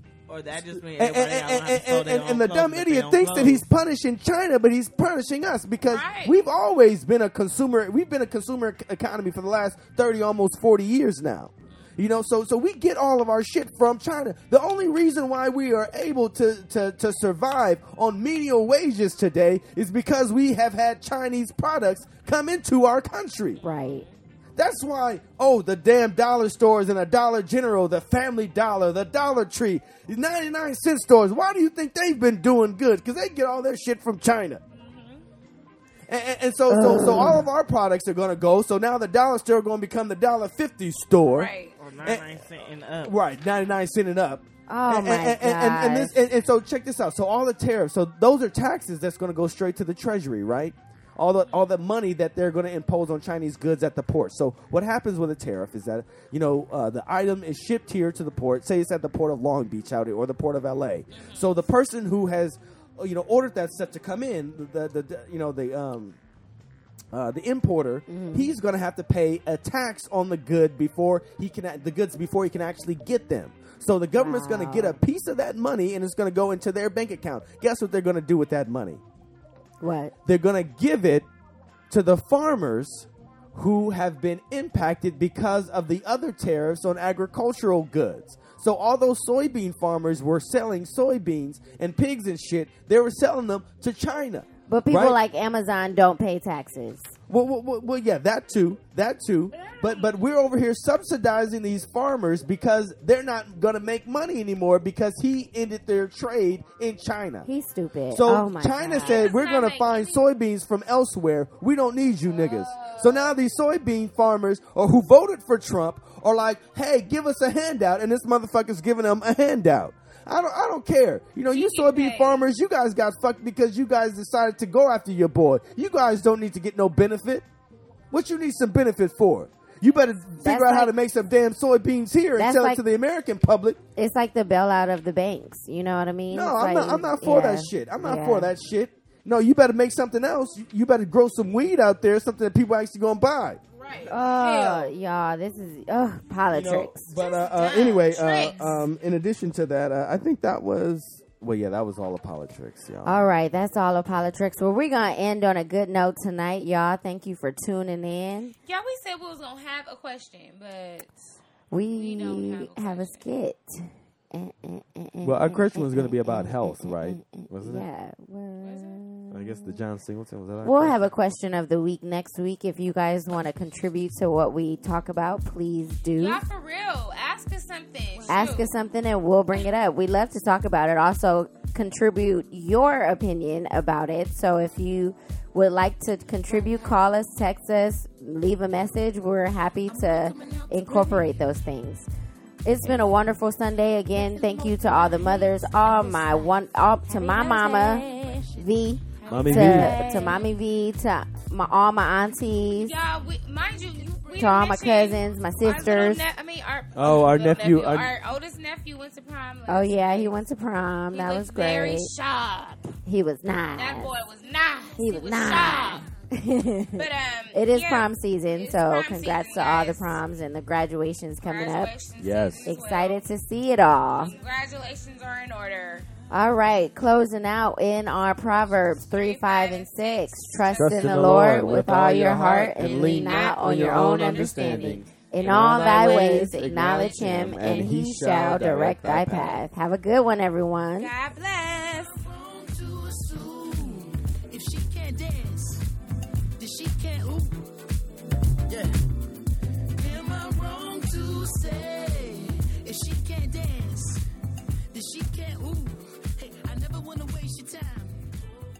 Or that just means And, and, everybody and, out have and, to sew and, their and, own and the clothes dumb if they idiot don't thinks that clothe. he's punishing China, but he's punishing us because Right. we've always been a consumer. We've been a consumer ec- economy for the last thirty, almost forty years now. You know, so so we get all of our shit from China. The only reason why we are able to to, to survive on menial wages today is because we have had Chinese products come into our country. Right. That's why, oh, the damn dollar stores and a Dollar General, the Family Dollar, the Dollar Tree, these 99 cent stores. Why do you think they've been doing good? Because they get all their shit from China. And, and- and so, so, so all of our products are going to go. So now the dollar store going to become the dollar fifty store, Right. Or 99 cent and up. Right, ninety nine cent and up. Oh, and, my and, and, and, and this gosh. and, and so check this out. So all the tariffs, so those are taxes that's going to go straight to the treasury, right? All the all the money that they're going to impose on Chinese goods at the port. So what happens with a tariff is that you know uh, the item is shipped here to the port. Say it's at the port of Long Beach out here or the port of L.A. So the person who has uh, you know ordered that stuff to come in, the the, the you know the um uh, the importer, Mm-hmm. he's going to have to pay a tax on the good before he can the goods before he can actually get them. So the government's going Wow. to get a piece of that money and it's going to go into their bank account. Guess what they're going to do with that money? What? They're going to give it to the farmers who have been impacted because of the other tariffs on agricultural goods. So all those soybean farmers were selling soybeans and pigs and shit. They were selling them to China. But people right? like Amazon don't pay taxes. Well, well, well, well, yeah, that too, that too. But but we're over here subsidizing these farmers because they're not gonna make money anymore because he ended their trade in China. He's stupid. so oh my China God. said we're not gonna make find soybeans from elsewhere. We don't need you niggas. So now these soybean farmers or who voted for Trump are like, hey, give us a handout, and this motherfucker's giving them a handout. I don't, I don't care. You know, get you soybean paid. farmers, you guys got fucked because you guys decided to go after your boy. You guys don't need to get no benefit. What you need some benefit for? You better figure That's out how like- to make some damn soybeans here and That's sell like- it to the American public. it's like the bailout of the banks. You know what I mean? It's No, I'm like- not. I'm not for yeah. that shit. I'm not Yeah. for that shit. No, you better make something else. You- You better grow some weed out there, something that people actually gonna buy. Right. Oh, y'all, this is oh You politics. know? But uh, uh, anyway, uh, um, in addition to that, uh, I think that was well, yeah, that was all politics, y'all. All right, that's all of politics. Well, we're gonna end on a good note tonight, y'all. Thank you for tuning in. Yeah, we said we was gonna have a question, but We, don't have a have a skit. well, our question was gonna be mm, about health, right? Wasn't Yeah, well, it? I guess the John Singleton was that. our we'll question? have a question of the week next week. If you guys want to contribute to what we talk about, please do. y'all for real, ask us something. ask Shoot. us something and we'll bring it up. We love to talk about it. Also, contribute your opinion about it. So if you would like to contribute, call us, text us, leave a message. We're happy to incorporate those things. It's been a wonderful Sunday again. Thank you to all the mothers, all my one, all to my mama V, Mommy V. to, to mommy V, to my, all my aunties, Y'all, we, mind you, you- we to all my didn't mention cousins, my our little sisters. Ne- I mean, our Oh, our little nephew, our, our- oldest nephew went to prom. Last Oh yeah, he went to prom. He that was great. Very sharp. He was nine. That boy was nice. He, was was, nice. sharp. it But um, is yeah, prom season, It's so prom congrats season, to all the guys. proms and the graduations coming up. Graduations season Yes. as well. Excited to see it all. Congratulations are in order. All right, closing out in our Proverbs 3, 5, and 6. Trust, in the, Lord with all your heart and lean not on your own understanding. In all thy ways acknowledge him, and he shall direct thy path. Have a good one, everyone. God bless. wrong to assume if she can't dance, then she can't hoop.